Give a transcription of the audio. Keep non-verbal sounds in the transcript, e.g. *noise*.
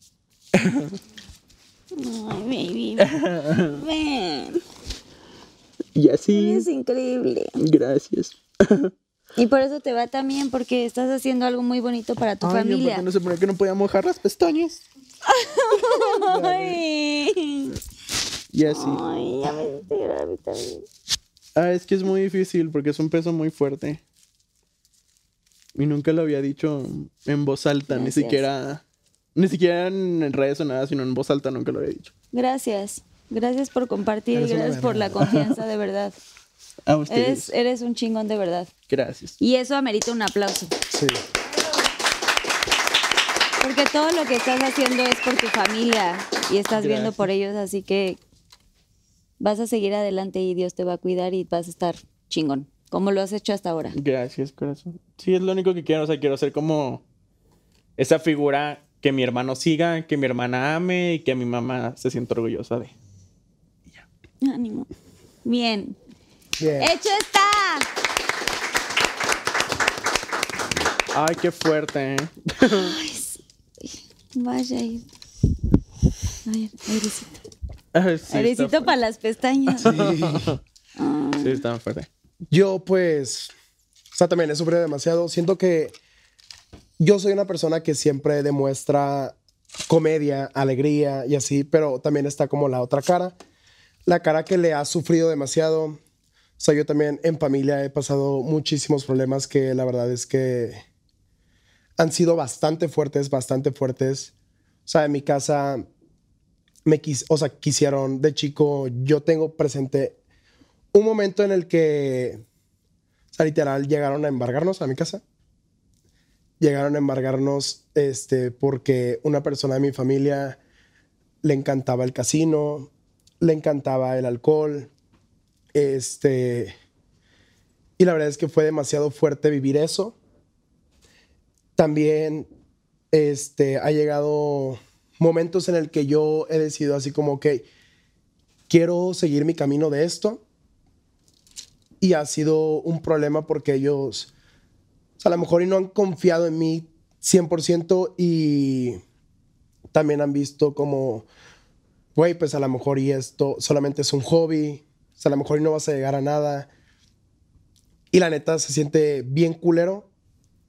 *laughs* Ay, baby. Ven. Y así. Es increíble. Gracias. Y por eso te va también, porque estás haciendo algo muy bonito para tu Ay, no, familia. porque no se ponía que no podía mojar las pestañas. *laughs* Ay. Y así. Ay, ya me hiciste llorar a mí también. Ah, es que es muy difícil porque es un peso muy fuerte. Y nunca lo había dicho en voz alta, ni Gracias. siquiera. Ni siquiera en en redes o nada, sino en voz alta nunca lo había dicho. Gracias. Gracias por compartir, Eres una gracias por la verga. confianza, de *laughs* verdad. A Eres, ustedes. eres un chingón de verdad. Gracias. Y eso amerita un aplauso. Sí. Porque todo lo que estás haciendo es por tu familia y estás viendo Gracias. por ellos, así que vas a seguir adelante y Dios te va a cuidar y vas a estar chingón, como lo has hecho hasta ahora. Gracias, corazón. Sí, es lo único que quiero. O sea, quiero ser como esa figura que mi hermano siga, que mi hermana ame y que mi mamá se sienta orgullosa de. Ánimo. Bien. Eh. Bien. ¡Hecho está! Ay, qué fuerte. ¿eh? Vaya. Ay, airecito. *laughs* Ay, sí, está airecito para las pestañas. Sí, está fuerte. Yo, pues, o sea, también he sufrido demasiado. Siento que yo soy una persona que siempre demuestra comedia, alegría y así, pero también está como la otra cara, la cara que le ha sufrido demasiado. O sea, yo también en familia he pasado muchísimos problemas que la verdad es que han sido bastante fuertes, bastante fuertes. O sea, en mi casa me quis, o sea, quisieron de chico, yo tengo presente un momento en el que, o sea, literal, llegaron a embargarnos a mi casa. Llegaron a embargarnos este, porque una persona de mi familia le encantaba el casino, le encantaba el alcohol. Este, y la verdad es que fue demasiado fuerte vivir eso. También este, ha llegado momentos en el que yo he decidido así como, ok, quiero seguir mi camino de esto y ha sido un problema porque ellos, o sea, a lo mejor y no han confiado en mí 100% y también han visto como, güey, pues a lo mejor y esto solamente es un hobby, o sea, a lo mejor y no vas a llegar a nada. Y la neta se siente bien culero.